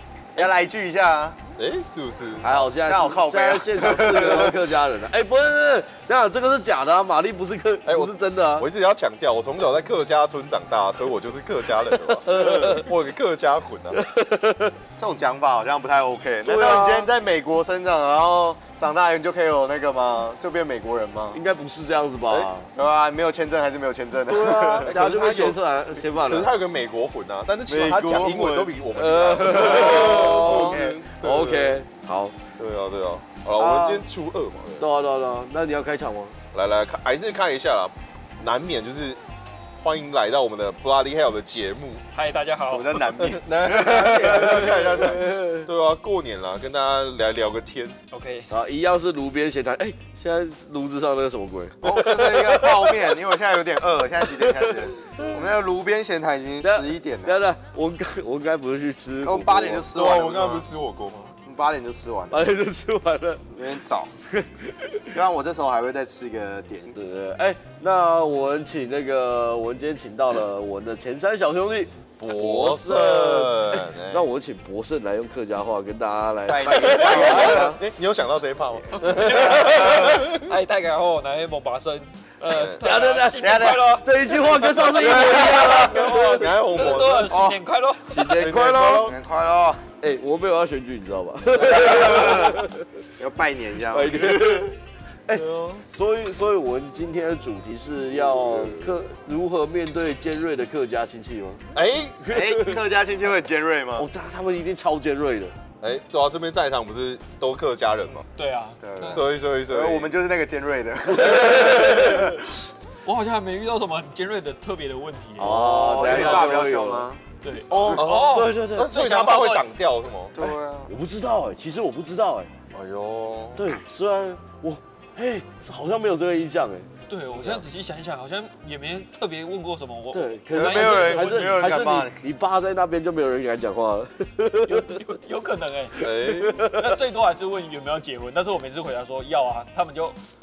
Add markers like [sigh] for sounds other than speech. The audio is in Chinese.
要来一句一下啊！哎、是不是？还好现在这样好是靠现背啊在现场四个人都是客家人了。哎、不是不是，等一下这个是假的啊，玛丽不是客，哎我不是真的啊我。一直要强调，我从小在客家村长大，所以我就是客家人了嘛，我有个客家魂啊。这种讲法好像不太 OK。难对啊道你今天在美国生长，然后长大你就可以有那个吗？就变美国人吗？应该不是这样子吧？哎对啊，没有签证还是没有签证的。对啊，可是然后就他被有牵出来牵犯可是他了。有个美国魂啊，但是起码他讲英文都比我们呃强。[laughs] 哦对啊对 [laughs] OK，好，对啊对啊，好了，我们今天初二嘛，对对啊对啊对啊，那你要开场吗？来来看，还是看一下啦，难免就是欢迎来到我们的 Bloody Hell 的节目。嗨，大家什好么。叫难免？来来来看一下这，对啊，过年了，跟大家来聊个天。 OK，啊，一样是炉边闲谈。哎、现在炉子上那个什么鬼？哦，就是一个泡面，因为我现在有点饿。现在几点？现在 [laughs] 几点？我们那个炉边闲谈已经十一点了，等一下，我应该我应该不是去吃火锅我啊，们八点就吃完哦了。吃火锅吗？我们八点就吃完了，八点就吃完了。有 [laughs] 点早。不然我这时候还会再吃一个点。对对，对哎、那我们请那个，我们今天请到了我们的前山小兄弟博胜，那我们请博胜来用客家话跟大家来拜年拜年哎，你有想到这一趴吗？嗨，大家好，我是蒙拔生。呃，等一下等一下新年快乐，这一句话跟上次一模一样啊！你还红真的都博很新年快乐。新年快乐！年 [laughs] 快乐！哎、我没有要选举，你知道吧？要拜年一下吗。拜年。哎、哦所以，所以我们今天的主题是要客如何面对尖锐的客家亲戚吗？哎哎，客家亲戚会很尖锐吗哦，？这他们一定超尖锐的。哎，对啊，这边在场不是都客家人嘛，对啊，对对所以所以所呃以我们就是那个尖锐 [laughs] 的。我好像还没遇到什么很尖锐的特别的问题。哦，因哦，等一为你下爸比较就会有凶了吗？对，哦哦，对对对，啊所以他爸会挡掉是吗？对啊。我不知道哎，其实我不知道哎。哎呦，对，虽然我，哎，好像没有这个印象哎。对我现在仔细想一想，好像也没特别问过什么。我对，可能能没有人还是没有人还是敢骂你你你爸在那边就没有人敢讲话了。有有有可能哎，哎，那最多还是问有没有结婚，但是我每次回答说要啊，他们就